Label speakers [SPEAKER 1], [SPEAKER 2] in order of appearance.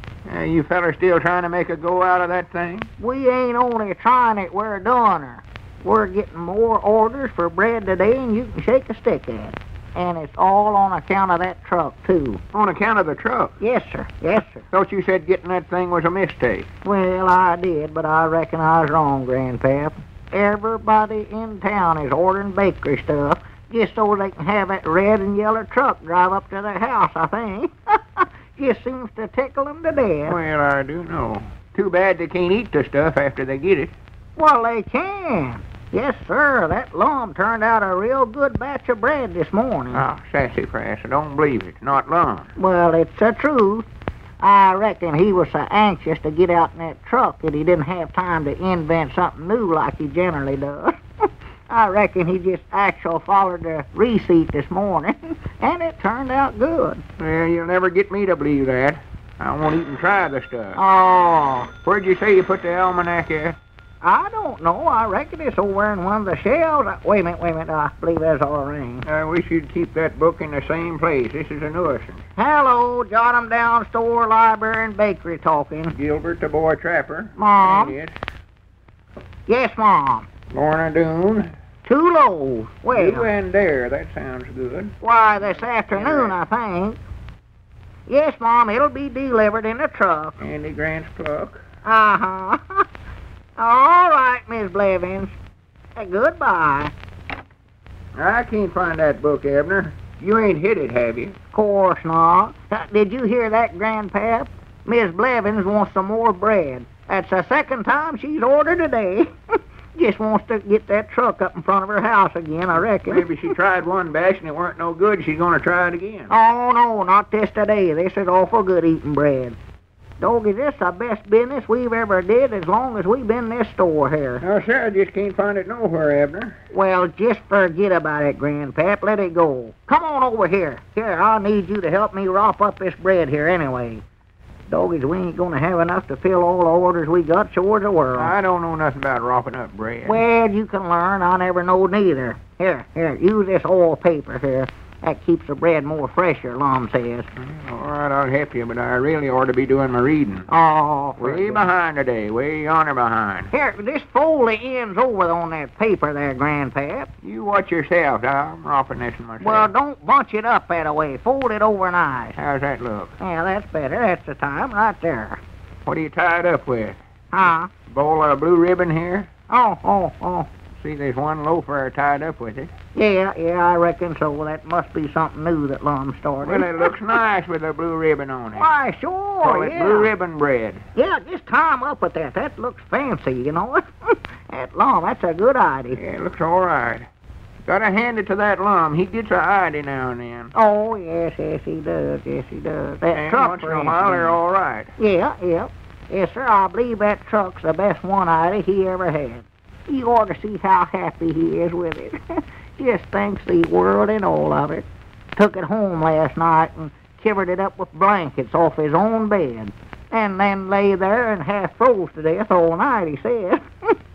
[SPEAKER 1] Uh, you fellers still trying to make a go out of that thing?
[SPEAKER 2] We ain't only trying it, we're doing her. We're getting more orders for bread today than you can shake a stick at. And it's all on account of that truck, too.
[SPEAKER 1] On account of the truck?
[SPEAKER 2] Yes, sir. Yes, sir.
[SPEAKER 1] Thought you said getting that thing was a mistake.
[SPEAKER 2] Well, I did, but I reckon I was wrong, Grandpap. Everybody in town is ordering bakery stuff just so they can have that red and yellow truck drive up to their house, I think. just seems to tickle them to death.
[SPEAKER 1] Well, I do know. Too bad they can't eat the stuff after they get it.
[SPEAKER 2] Well, they can. Yes, sir. That Lum turned out a real good batch of bread this morning.
[SPEAKER 1] Ah, oh, sassafras, I don't believe it. Not long.
[SPEAKER 2] Well, it's the truth. I reckon he was so anxious to get out in that truck that he didn't have time to invent something new like he generally does. I reckon he just actual followed the receipt this morning, and it turned out good.
[SPEAKER 1] Well, you'll never get me to believe that. I won't even try the stuff.
[SPEAKER 2] Oh,
[SPEAKER 1] Where'd you say you put the almanac at?
[SPEAKER 2] I don't know. I reckon it's over in one of the shelves. Wait a minute, wait a minute. I believe there's our ring.
[SPEAKER 1] I wish you'd keep that book in the same place. This is a nuisance.
[SPEAKER 2] Hello, jot 'em down store, library, and bakery talking.
[SPEAKER 1] Gilbert, the boy trapper.
[SPEAKER 2] Mom?
[SPEAKER 1] Yes.
[SPEAKER 2] Yes, Mom.
[SPEAKER 1] Lorna Doone.
[SPEAKER 2] Too low. Well,
[SPEAKER 1] You and there. That sounds good.
[SPEAKER 2] why, this afternoon, I think. Yes, Mom, it'll be delivered in a truck.
[SPEAKER 1] Andy Grant's pluck.
[SPEAKER 2] Uh-huh. All right, Miss Blevins. Uh, goodbye.
[SPEAKER 1] I can't find that book, Abner. You ain't hit it, have you?
[SPEAKER 2] Of Course not. Uh, did you hear that, Grandpap? Miss Blevins wants some more bread. That's the second time she's ordered today. Just wants to get that truck up in front of her house again, I reckon.
[SPEAKER 1] Maybe she tried one batch and it weren't no good. She's going to try it again.
[SPEAKER 2] Oh, no, not this today. This is awful good eating bread. Doggy, this the best business we've ever did as long as we've been in this store here.
[SPEAKER 1] No, sir, I just can't find it nowhere, Abner.
[SPEAKER 2] Well, just forget about it, Grandpap. Let it go. Come on over here. Here, I'll need you to help me wrop up this bread here anyway. Doggies, we ain't gonna have enough to fill all the orders we got, sore's the world.
[SPEAKER 1] I don't know nothing about wrapping up bread.
[SPEAKER 2] Well, you can learn. I never knowed neither. Here, here, use this oil paper here. That keeps the bread more fresher, Lum says.
[SPEAKER 1] All right, I'll help you, but I really ought to be doing my reading.
[SPEAKER 2] Oh,
[SPEAKER 1] Way behind today, way yonder behind.
[SPEAKER 2] Here, just fold the ends over on that paper there, Grandpap.
[SPEAKER 1] You watch yourself. I'm wrapping this myself.
[SPEAKER 2] Well, don't bunch it up that way. Fold it over nice.
[SPEAKER 1] How's that look?
[SPEAKER 2] Yeah, that's better. That's the time, right there.
[SPEAKER 1] What are you tied up with?
[SPEAKER 2] Huh?
[SPEAKER 1] Bowl of blue ribbon here?
[SPEAKER 2] Oh, oh, oh.
[SPEAKER 1] See, there's one loafer tied up with it.
[SPEAKER 2] Yeah, yeah, I reckon so. That must be something new that Lum started.
[SPEAKER 1] Well, it looks nice with a blue ribbon on it.
[SPEAKER 2] Why, sure,
[SPEAKER 1] Call it
[SPEAKER 2] yeah.
[SPEAKER 1] blue ribbon bread.
[SPEAKER 2] Yeah, just tie 'em up with that. That looks fancy, you know. that Lum, that's a good idea.
[SPEAKER 1] Yeah, it looks all right. Gotta hand it to that lum. He gets a idea now and then.
[SPEAKER 2] Oh, yes, yes, he does. Yes, he does. That
[SPEAKER 1] And
[SPEAKER 2] truck,
[SPEAKER 1] once
[SPEAKER 2] for
[SPEAKER 1] in a while, they're all right.
[SPEAKER 2] Yeah, yeah. Yes, sir, I believe that truck's the best one idea he ever had. You ought to see how happy he is with it. Just thinks the world and all of it. Took it home last night and covered it up with blankets off his own bed. And then lay there and half froze to death all night, he said.